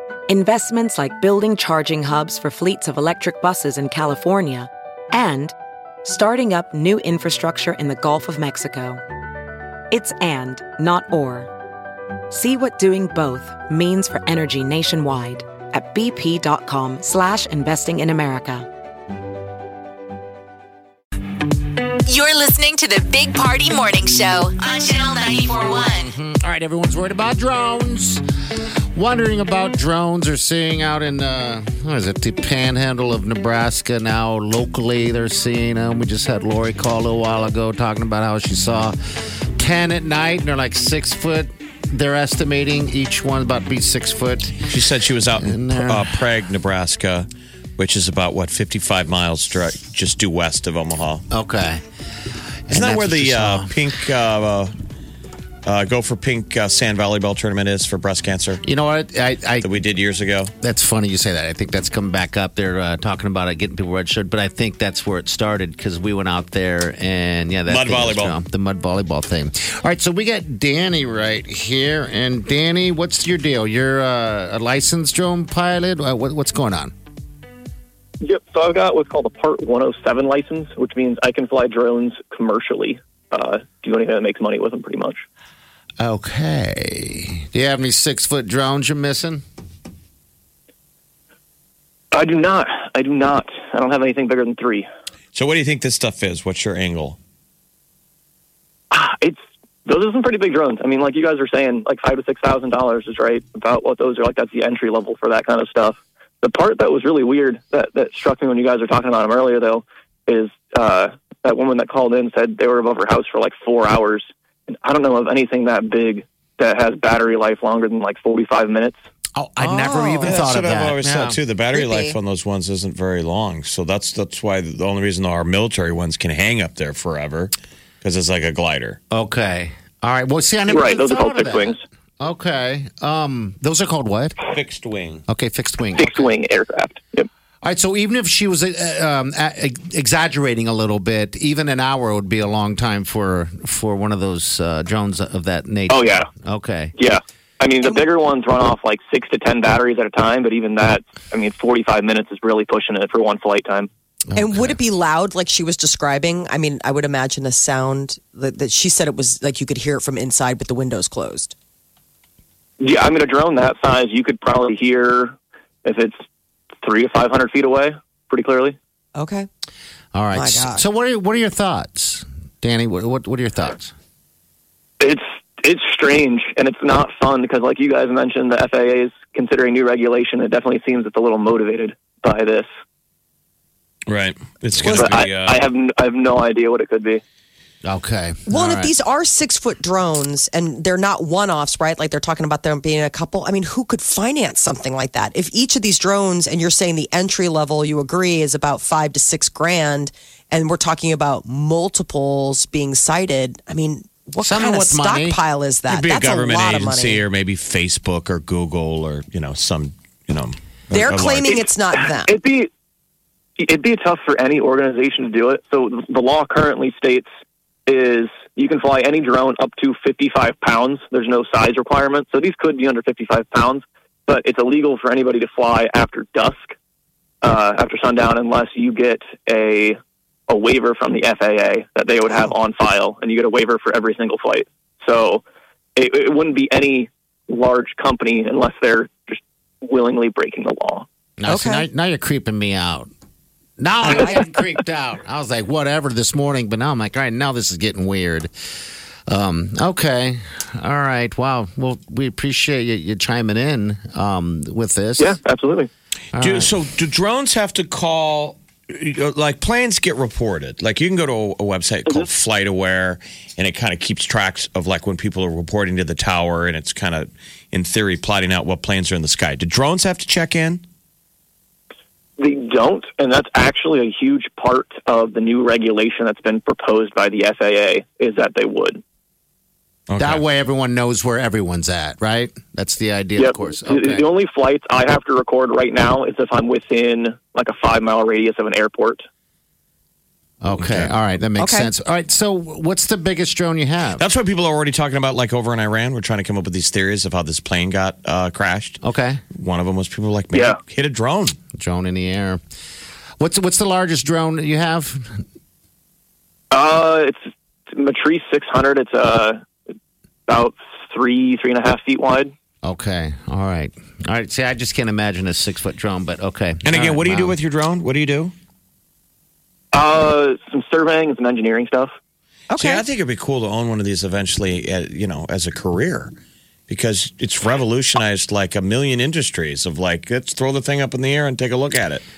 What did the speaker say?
Investments like building charging hubs for fleets of electric buses in California and starting up new infrastructure in the Gulf of Mexico. It's and, not or. See what doing both means for energy nationwide at bp.com slash investing in America. You're listening to the Big Party Morning Show on Channel 941. All right, everyone's worried about drones. Wondering about drones or seeing out in uh, what is it the panhandle of Nebraska now locally they're seeing them. We just had Lori call a while ago talking about how she saw ten at night and they're like six foot. They're estimating each one about to be six foot. She said she was out in And, uh, uh, Prague, Nebraska, which is about what 55 miles direct, just due west of Omaha. Okay, Isn't that where the uh, uh, pink uh, uh, uh, go for pink uh, sand volleyball tournament is for breast cancer you know what I, I that we did years ago? That's funny you say that. I think that's coming back up. They're uh, talking about it, getting people registered, but I think that's where it started because we went out there and yeah, that Mud thing was volleyball. drawn, the mud volleyball thing. All right, so we got Danny right here, and Danny, what's your deal? You're uh, a licensed drone pilot. Uh, what, what's going on? Yep. So I've got what's called a Part 107 license, which means I can fly drones commercially. Uh, do anything that makes money with them, pretty much. Okay. Do you have any six foot drones you're missing? I do not. I do not. I don't have anything bigger than three. So, what do you think this stuff is? What's your angle? Ah, It's those are some pretty big drones. I mean, like you guys are saying, like five to six thousand dollars is right about what those are. Like that's the entry level for that kind of stuff. The part that was really weird that that struck me when you guys were talking about them earlier, though, is uh, that woman that called in said they were above her house for like four hours, and I don't know of anything that big that has battery life longer than like forty five minutes. Oh, I never even Yeah, thought that's of what that. I've always Yeah. thought too. The battery Creepy. life on those ones isn't very long, so that's that's why the only reason our military ones can hang up there forever because it's like a glider. Okay. All right. Well, see, I never right. even Those are thought called of fixed that. wings. Okay. Um, those are called what? Fixed wing. Okay, fixed wing. Fixed wing aircraft. Yep. All right, so even if she was uh, um, a- exaggerating a little bit, even an hour would be a long time for for one of those uh, drones of that nature. Oh yeah. Okay. Yeah. I mean, the bigger ones run off like six to ten batteries at a time, but even that, I mean, forty-five minutes is really pushing it for one flight time. And would it be loud like she was describing? I mean, I would imagine a sound that, that she said it was like you could hear it from inside with the windows closed. Yeah, I mean, a drone that size, you could probably hear if it's three to five hundred feet away, pretty clearly. Okay. All right. My so, God. so what are what are your thoughts, Danny? What what, what are your thoughts? It's it's strange and it's not fun because, like you guys mentioned, the FAA is considering new regulation. It definitely seems it's a little motivated by this, Right. It's going to but I, be. I Uh, have n- I have no idea what it could be. Okay. Well, All and if right. these are six foot drones and they're not one offs, right? Like they're talking about them being a couple. I mean, who could finance something like that? If each of these drones, and you're saying the entry level, you agree, is about five to six grand, and we're talking about multiples being cited, I mean, what Someone kind of with money. stockpile is that? It'd be That's a government lot of agency money. or maybe Facebook or Google or you know some you know. a- They're a large- claiming it's not them. It'd be it'd be tough for any organization to do it. So th- the law currently states is you can fly any drone up to 55 pounds. There's no size requirement. So these could be under 55 pounds, but it's illegal for anybody to fly after dusk, uh, after sundown, unless you get a a waiver from the FAA that they would have on file, and you get a waiver for every single flight. So it, it wouldn't be any large company unless they're just willingly breaking the law. Now, see, Okay. now, now you're creeping me out. Now I am creeped out. I was like, whatever this morning, but now I'm like, all right, now this is getting weird. Um, okay. All right. Wow. Well, we appreciate you, you chiming in um, with this. Yeah, absolutely. Do, So do drones have to call? Like planes get reported. Like you can go to a, a website Mm-hmm. called Flight Aware, and it kind of keeps tracks of like when people are reporting to the tower, and it's kind of in theory plotting out what planes are in the sky. Do drones have to check in? They don't, and that's actually a huge part of the new regulation that's been proposed by the FAA is that they would. Okay. That way, everyone knows where everyone's at, right? That's the idea, of course. The- Okay. The only flights I have to record right now is if I'm within like a five mile radius of an airport. Okay. All right. That makes Okay. sense. All right. So, what's the biggest drone you have? That's what people are already talking about, like over in Iran. We're trying to come up with these theories of how this plane got uh, crashed. Okay. One of them was people were like, man, Yeah. hit a drone. Drone in the air. What's what's the largest drone you have? Uh, it's Matrice 600. It's uh, about three, three and a half feet wide. Okay. All right. All right. See, I just can't imagine a six foot drone, but okay. And again, what do you do with your drone? What do you do? Uh, some surveying and some engineering stuff. See, Okay. I think it'd be cool to own one of these eventually, uh, you know, as a career because it's revolutionized like a million industries of like, let's throw the thing up in the air and take a look at it.